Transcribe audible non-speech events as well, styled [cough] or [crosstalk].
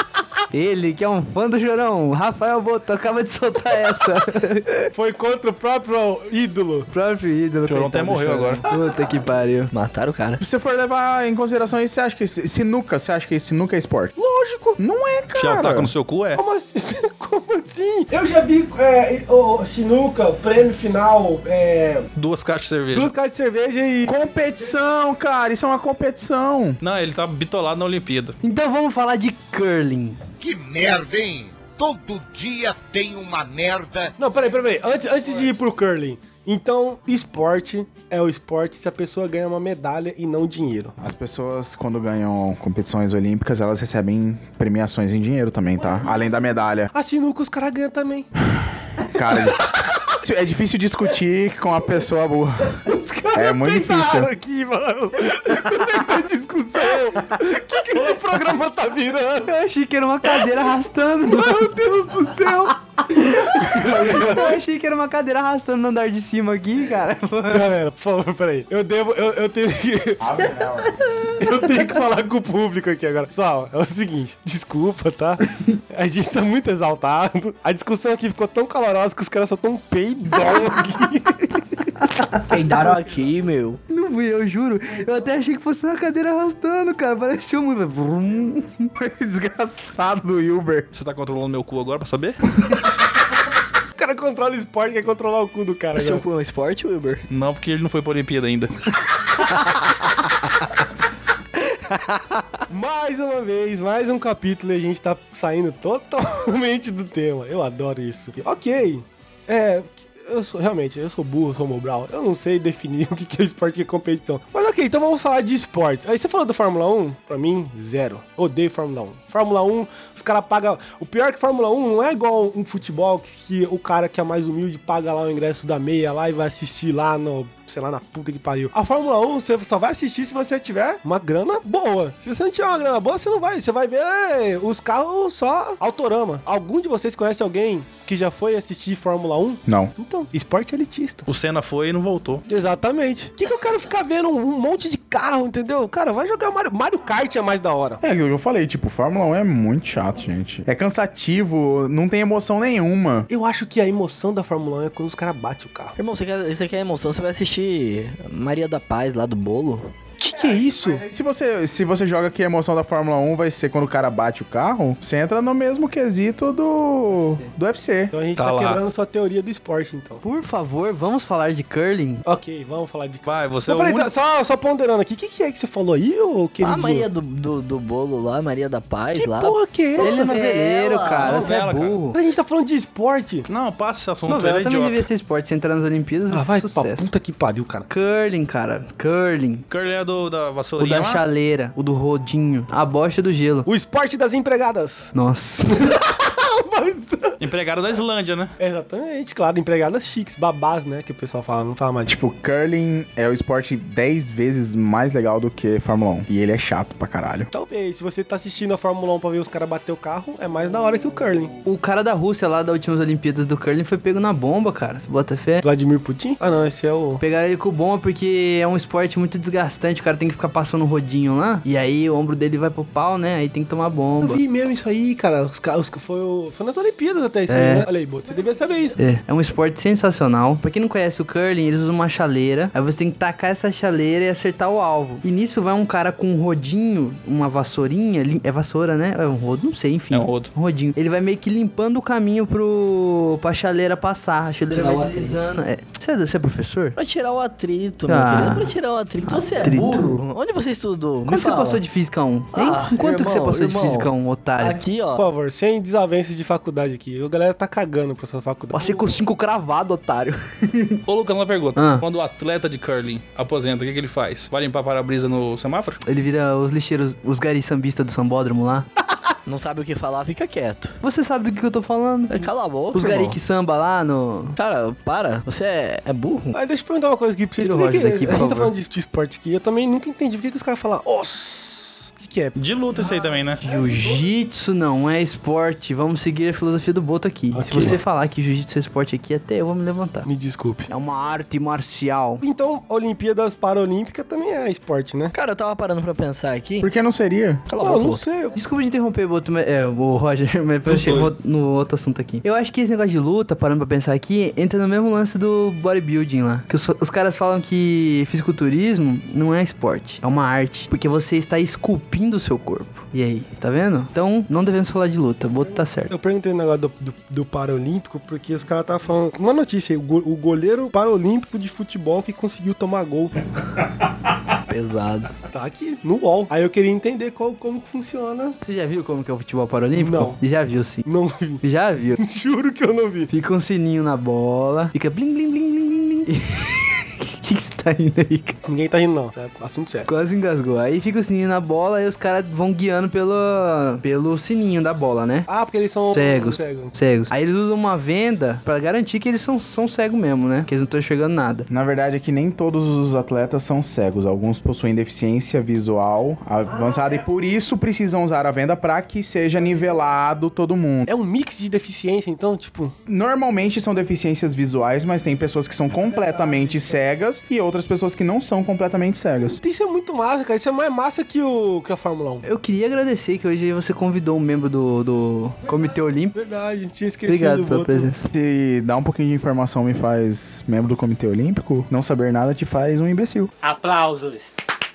Ele, que é um fã do Chorão, Rafael Boto, acaba de soltar [laughs] essa. Foi contra o próprio ídolo. Próprio ídolo. Chorão coitado até do morreu Chorão. Puta que pariu. Mataram o cara. Se você for levar em consideração isso, você acha que esse- sinuca, você acha que esse sinuca é esporte? Lógico. Não é, cara. Fiar o taco no seu cu é. Como assim? [laughs] Como assim? Eu já vi é, o sinuca, prêmio final, é, Duas caixas de cerveja. duas caixas de cerveja e... Competição, cara. Isso é uma competição. Não, ele tá bitolado na Olimpíada. Então vamos falar de curling. Que merda, hein? Todo dia tem uma merda. Não, peraí, peraí. Antes, antes de ir pro curling. Então, esporte é o esporte se a pessoa ganha uma medalha e não dinheiro. As pessoas, quando ganham competições olímpicas, elas recebem premiações em dinheiro também, tá? Além da medalha. A sinuca os caras ganham também. [laughs] Cara, é difícil discutir com a pessoa burra. Os caras É muito peitaram difícil. aqui, mano. Não tem discussão. [laughs] O que, que esse programa tá virando? Eu achei que era uma cadeira arrastando. Meu Deus do céu. [laughs] Eu achei que era uma cadeira arrastando no andar de cima aqui, cara. Galera, por favor, peraí. Eu devo. Eu, eu tenho que. [laughs] Eu tenho que falar com o público aqui agora. Pessoal, é o seguinte, desculpa, tá? A gente tá muito exaltado. A discussão aqui ficou tão calorosa que os caras só tão peidão aqui. [laughs] Peidaram aqui, meu. Não fui, eu juro. Eu até achei que fosse uma cadeira arrastando, cara. um Pareceu [laughs] muito. Vrum. Desgraçado do Uber. Você tá controlando meu cu agora pra saber? O cara controla o esporte, quer controlar o cu do cara. Seu agora. cu é um esporte, Wilber? Não, porque ele não foi pra Olimpíada ainda. Mais uma vez, mais um capítulo e a gente tá saindo totalmente do tema. Eu adoro isso. Ok. É. Eu sou, realmente, eu sou burro, sou mobral. Eu não sei definir [laughs] o que que é esporte e o que é competição. Mas ok, então vamos falar de esportes. Aí você falou do Fórmula 1? Pra mim, zero. Odeio Fórmula 1. Fórmula 1, os caras pagam. O pior é que Fórmula 1 não é igual um futebol que, que o cara que é mais humilde paga lá o ingresso da meia lá e vai assistir lá no. Sei lá, na puta que pariu. A Fórmula 1 você só vai assistir se você tiver uma grana boa. Se você não tiver uma grana boa, você não vai. Você vai ver é, os carros só autorama. Algum de vocês conhece alguém que já foi assistir Fórmula 1? Não. Então, esporte elitista. O Senna foi e não voltou. Exatamente. O que, que eu quero ficar vendo um, um monte de carro, entendeu? Cara, vai jogar Mario, Mario Kart é mais da hora. É, o que eu falei, tipo, Fórmula 1 é muito chato, gente. É cansativo, não tem emoção nenhuma. Eu acho que a emoção da Fórmula 1 é quando os caras batem o carro. Irmão, você quer, você quer emoção? Você vai assistir Maria da Paz lá do bolo? O que, que é isso? Se você, se você joga que a emoção da Fórmula 1 vai ser quando o cara bate o carro, você entra no mesmo quesito do, do UFC. Então a gente tá, Tá lá. quebrando sua teoria do esporte, então. Por favor, vamos falar de curling? Ok, vamos falar de. Vai, você Não, é o peraí, único... tá, só, só ponderando aqui, o que, que é que você falou aí, ô queridinho? Ah, Maria do, do, do bolo lá, Maria da Paz Que lá. porra que é é Ele essa? é novela, noveleiro, cara. Você é novela, cara. burro. A gente tá falando de esporte. Não, passa esse assunto, ele Novela é também idiota. devia ser esporte. Você entrar nas Olimpíadas, vai Ah, ser vai pra sucesso. puta que pariu, cara. Curling, cara. Curling. Curly é do, da O vassourinha da lá? chaleira, o do rodinho, a bocha do gelo. O esporte das empregadas. Nossa. [laughs] Mas- Empregado da Islândia, né? Exatamente, claro, empregadas chiques, babás, né? Que o pessoal fala, não fala mais. Tipo, Tipo, curling é o esporte 10 vezes mais legal do que Fórmula 1. E ele é chato pra caralho. talvez, se você tá assistindo a Fórmula 1 pra ver os caras bater o carro, é mais da hora que o curling. o cara da Rússia lá das últimas Olimpíadas do curling foi pego na bomba, cara. Você bota fé? Vladimir Putin? Ah, não, esse é o. Pegaram ele com bomba porque é um esporte muito desgastante. O cara tem que ficar passando um rodinho lá. E aí o ombro dele vai pro pau, né? Aí tem que tomar Eu bomba. vi mesmo isso aí, cara. Os carros foi, o- foi nas Olimpíadas até isso aí, né? Olha aí, Boto, você devia saber isso. É, é um esporte sensacional. Pra quem não conhece o curling, eles usam uma chaleira. Aí você tem que tacar essa chaleira e acertar o alvo. E nisso vai um cara com um rodinho, uma vassourinha. lim- É vassoura, né? É um rodo, não sei, enfim. É um rodo. rodinho. Ele vai meio que limpando o caminho pro... pra chaleira passar. A chaleira vai deslizando. É, Você é, você é professor? Pra tirar o atrito, meu Ah. querido. é Pra tirar o atrito. Você Atrito. é burro? Onde você estudou? Me Quando você fala. passou de Física 1? Hein? Ah, Em Quanto que você irmão, passou de irmão. Física 1, otário? Aqui, ó. Por favor, sem desavenças de faculdade aqui. A galera tá cagando pra sua faculdade. Passei com 5 cravado, otário. Ô, Lucas, uma pergunta. Ah. Quando o atleta de curling aposenta, o que, que ele faz? Vai limpar para-brisa no semáforo? Ele vira os lixeiros, os garis sambistas do sambódromo lá. Não sabe o que falar, fica quieto. Você sabe do que eu tô falando? É, Cala a boca. Hum. Os irmão. gari que samba lá no... Cara, para. Você é, é burro? Aí deixa eu perguntar uma coisa aqui pra vocês. Tira o Por que Roger que- daqui, por a gente tá favor. falando de, de esporte aqui. Eu também nunca entendi. Por que, que os caras falam, os? O que, que é? De luta isso aí também, né? Jiu-jitsu não é esporte. Vamos seguir a filosofia do Boto aqui. Ok. Se você falar que jiu-jitsu é esporte aqui, até eu vou me levantar. Me desculpe. É uma arte marcial. Então, Olimpíadas Paralímpica também é esporte, né? Cara, eu tava parando pra pensar aqui. Por que não seria? Cala a Não, boca. não Lucas. sei. Desculpa de interromper, Boto, mas- é, o Roger, [laughs] mas eu Os chego dois. no outro assunto aqui. Eu acho que esse negócio de luta, parando pra pensar aqui, entra no mesmo lance do bodybuilding lá. Que os, os caras falam que fisiculturismo não é esporte, é uma arte. Porque você está esculpindo o seu corpo. E aí, tá vendo? Então, não devemos falar de luta. Boto tá certo. Eu perguntei o negócio do, do, do Paralímpico porque os caras estavam falando. Uma [laughs] notícia aí, o, go- o goleiro paralímpico de futebol que conseguiu tomar gol. Pesado. Tá aqui, no UOL. Aí eu queria entender qual, como que funciona. Você já viu como que é o futebol paralímpico? Não. Já viu sim. Não vi. [laughs] [laughs] Já viu. Juro que eu não vi. Fica um sininho na bola, fica blim blim blim blim blim. blim. [laughs] O que que você tá rindo aí, cara? Ninguém tá rindo, não. Tá? Assunto sério. Quase engasgou. Aí fica o sininho na bola e os caras vão guiando pelo, pelo sininho da bola, né? Ah, porque eles são Cegos. cegos. Cegos. Aí eles usam uma venda pra garantir que eles são, são cegos mesmo, né? Que eles não estão enxergando nada. Na verdade é que nem todos os atletas são cegos. Alguns possuem deficiência visual avançada e por isso precisam usar a venda pra que seja nivelado todo mundo. É um mix de deficiência, então, tipo. Normalmente são deficiências visuais, mas tem pessoas que são completamente cegas e outras pessoas que não são completamente cegas. Isso é muito massa, cara. Isso é mais massa que, o, que a Fórmula É 1. Eu queria agradecer que hoje você convidou um membro do, do Comitê Olímpico. Verdade, tinha esquecido Obrigado o pela boto. presença. Se dar um pouquinho de informação me faz membro do Comitê Olímpico, não saber nada te faz um imbecil.